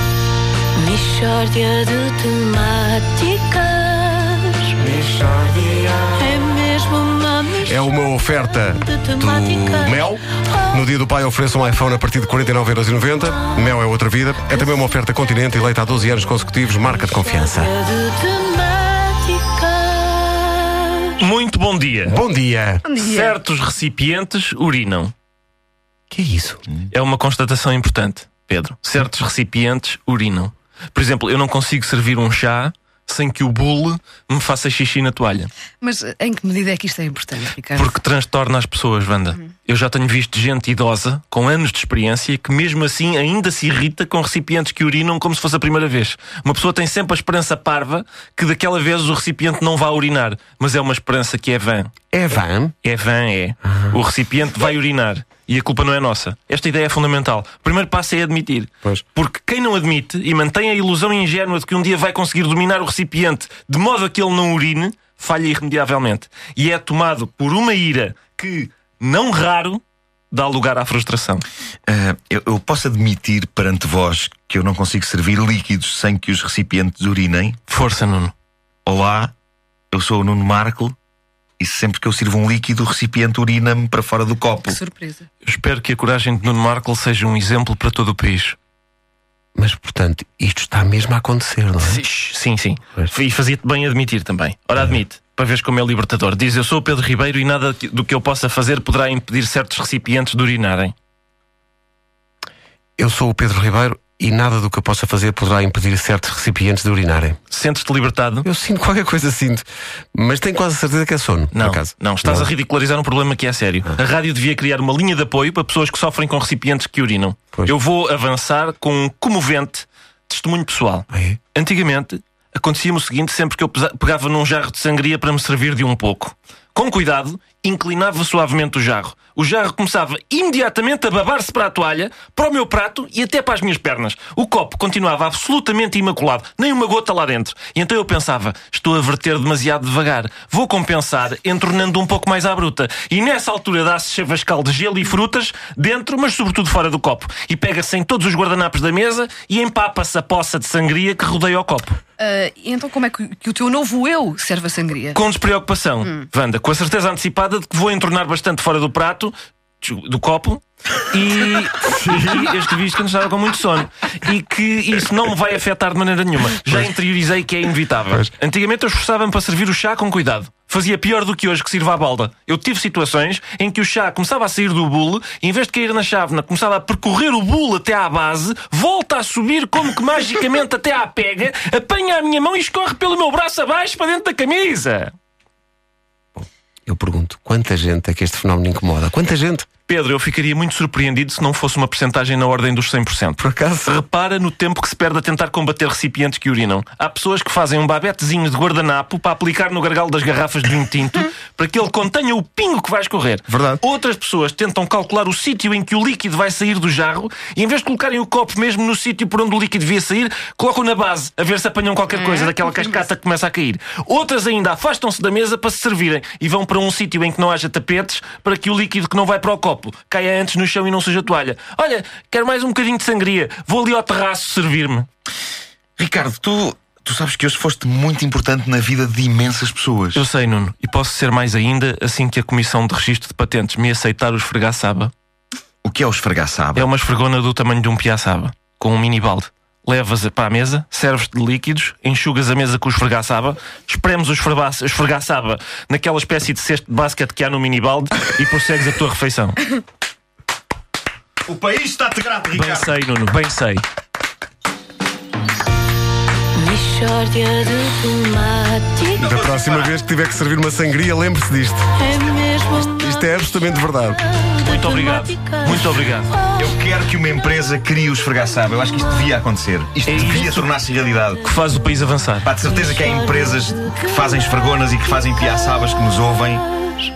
de temáticas. É mesmo uma mishória É uma oferta de do. Mel. No dia do pai ofereço um iPhone a partir de 49,90€. Mel é outra vida. É também uma oferta Continente eleita há 12 anos consecutivos, marca de confiança. Mishória de temáticas. muito bom dia. Bom dia. Certos recipientes urinam. Que é isso? É uma constatação importante, Pedro. Certos recipientes urinam. Por exemplo, eu não consigo servir um chá sem que o bule me faça xixi na toalha. Mas eh, em que medida é que isto é importante, Ricardo? Porque transtorna as pessoas, Wanda. Eu já tenho visto gente idosa, com anos de experiência, que mesmo assim ainda se irrita com recipientes que urinam como se fosse a primeira vez. Uma pessoa tem sempre a esperança parva que daquela vez o recipiente não vá urinar. Mas é uma esperança que é vã. É van? É vã, é. O recipiente vai urinar. E a culpa não é nossa. Esta ideia é fundamental. O primeiro passo é admitir. Pois. Porque quem não admite e mantém a ilusão ingênua de que um dia vai conseguir dominar o recipiente de modo a que ele não urine, falha irremediavelmente. E é tomado por uma ira que, não raro, dá lugar à frustração. Ah, eu, eu posso admitir perante vós que eu não consigo servir líquidos sem que os recipientes urinem. Força, Nuno. Olá, eu sou o Nuno Marco e sempre que eu sirvo um líquido, o recipiente urina-me para fora do copo. Que surpresa. Eu espero que a coragem de Nuno Markle seja um exemplo para todo o país. Mas, portanto, isto está mesmo a acontecer, não é? Sim, sim. sim. E fazia-te bem admitir também. Ora, admite, para veres como é libertador. Diz: Eu sou o Pedro Ribeiro e nada do que eu possa fazer poderá impedir certos recipientes de urinarem. Eu sou o Pedro Ribeiro e nada do que eu possa fazer poderá impedir certos recipientes de urinarem. Sentes-te libertado? Eu sinto qualquer coisa, sinto. Mas tenho quase a certeza que é sono, Não, por acaso. não, estás a ridicularizar um problema que é sério. A rádio devia criar uma linha de apoio para pessoas que sofrem com recipientes que urinam. Pois. Eu vou avançar com um comovente testemunho pessoal. Ah, é? Antigamente, acontecia-me o seguinte sempre que eu pegava num jarro de sangria para me servir de um pouco. Com cuidado, inclinava suavemente o jarro. O jarro começava imediatamente a babar-se para a toalha, para o meu prato e até para as minhas pernas. O copo continuava absolutamente imaculado, nem uma gota lá dentro. E então eu pensava, estou a verter demasiado devagar. Vou compensar entornando um pouco mais à bruta. E nessa altura dá-se chavascal de gelo e frutas dentro, mas sobretudo fora do copo. E pega-se em todos os guardanapos da mesa e empapa-se a poça de sangria que rodeia o copo. E então como é que, que o teu novo eu serve a sangria? Com despreocupação, Wanda, com a certeza antecipada de que vou entornar bastante fora do prato, do copo, e, e eu escrevi isto quando estava com muito sono. E que isso não me vai afetar de maneira nenhuma. Já interiorizei que é inevitável. Antigamente eu esforçava-me para servir o chá com cuidado. Fazia pior do que hoje que sirva a balda. Eu tive situações em que o chá começava a sair do bule e em vez de cair na chávena, começava a percorrer o bule até à base, volta a subir como que magicamente até à pega, apanha a minha mão e escorre pelo meu braço abaixo para dentro da camisa. Eu pergunto, quanta gente é que este fenómeno incomoda? Quanta gente? Pedro, eu ficaria muito surpreendido se não fosse uma percentagem na ordem dos 100%. Por acaso? Repara no tempo que se perde a tentar combater recipientes que urinam. Há pessoas que fazem um babetezinho de guardanapo para aplicar no gargalo das garrafas de vinho tinto para que ele contenha o pingo que vai escorrer. Verdade. Outras pessoas tentam calcular o sítio em que o líquido vai sair do jarro e em vez de colocarem o copo mesmo no sítio por onde o líquido devia sair, colocam na base a ver se apanham qualquer coisa daquela cascata que começa a cair. Outras ainda afastam-se da mesa para se servirem e vão para um sítio em que não haja tapetes para que o líquido que não vai para o copo caia antes no chão e não seja a toalha. Olha, quero mais um bocadinho de sangria. Vou ali ao terraço servir-me. Ricardo, tu, tu sabes que hoje foste muito importante na vida de imensas pessoas. Eu sei, Nuno, e posso ser mais ainda assim que a Comissão de Registro de Patentes me aceitar o esfregaçaba. O que é o esfregaçaba? É uma esfregona do tamanho de um piaçaba, com um mini balde. Levas-a para a mesa, serves-te de líquidos, enxugas a mesa com o esfregaçaba, espremes o esfregaçaba naquela espécie de cesto de basquete que há no mini balde e prossegues a tua refeição. O país está-te grato, Bem sei, Nuno, bem sei. Da próxima vez que tiver que servir uma sangria, lembre-se disto. Isto é absolutamente verdade. Muito obrigado. Muito obrigado. Eu quero que uma empresa crie o esfregaçaba. Eu acho que isto devia acontecer. Isto É devia tornar-se realidade. Que faz o país avançar. Pá, de certeza que há empresas que fazem esfregonas e que fazem piaçabas que nos ouvem.